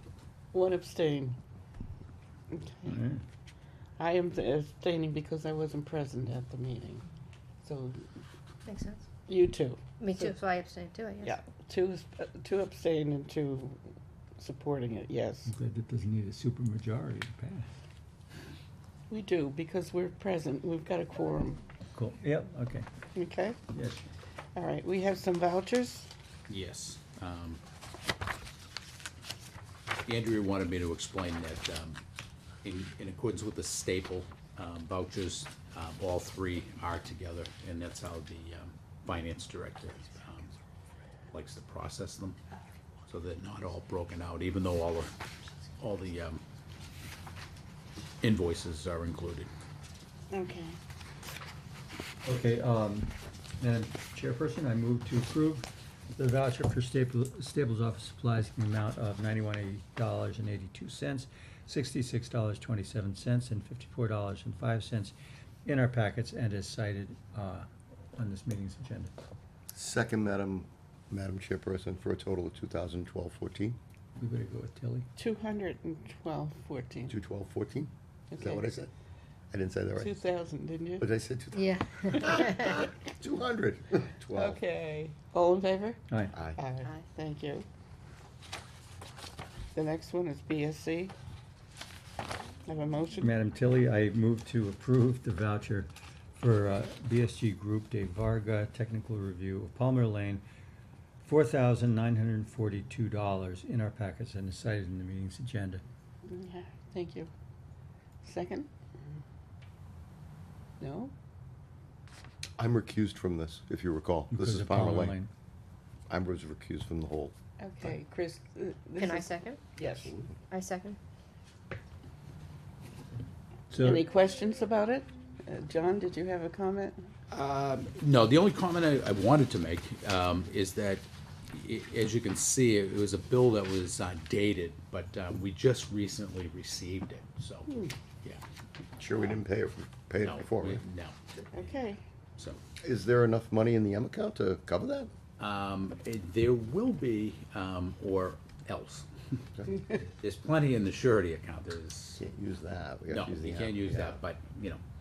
One abstain. Okay. Yeah. I am abstaining because I wasn't present at the meeting. So Makes sense. you too. Me too, so I abstained too, I guess. Yeah, two, is- uh, two abstain and two supporting it, yes. I'm glad that doesn't need a super majority to pass. We do, because we're present, we've got a quorum, Cool. Yep, okay. okay? Yes. All right, we have some vouchers. Yes. um, Andrea wanted me to explain that um, in in accordance with the staple um, vouchers, um, all three are together, and that's how the um, finance director um, likes to process them, so they're not all broken out, even though all the, all the um, invoices are included. Okay. Okay, um, Madam Chairperson, I move to approve the voucher for Staples, Staples Office Supplies in the amount of ninety-one dollars and eighty-two cents, sixty-six dollars twenty-seven cents, and fifty-four dollars and five cents in our packets and as cited, uh, on this meeting's agenda. Second, Madam, Madam Chairperson, for a total of two thousand twelve fourteen, We better go with Tilly. Two hundred and twelve fourteen. two twelve fourteen? Is that Okay. what I said? I didn't say that Two right. thousand, didn't you? But I said two, Yeah. two hundred, twelve. Okay. All in favor? Aye. Aye. Aye. Aye. Thank you. The next one is BSC. Have a motion? Madam Tilly, I move to approve the voucher for uh, BSG Group de Varga Technical Review of Palmer Lane, four thousand nine hundred and forty-two dollars in our packets and is cited in the meeting's agenda. Yeah, Thank you. Second? No? I'm recused from this, if you recall. This because is of Palmer Lane. I was recused from the whole. Okay, Chris, uh, this Can I is- second? Yes. I second. So, Any questions about it? Uh, John, did you have a comment? Um, No, the only comment I, I wanted to make um, is that, i- as you can see, it was a bill that was uh, dated, but um, we just recently received it, so, yeah. Sure, we didn't pay it, pay No, it Hmm. before. we- right? No, Okay. so, Is there enough money in the M account to cover that? um, eh, there will be, um, or else. There's plenty in the surety account, there's, Can't use that. We gotta no, use the you app. can't use Yeah. that, but, you know,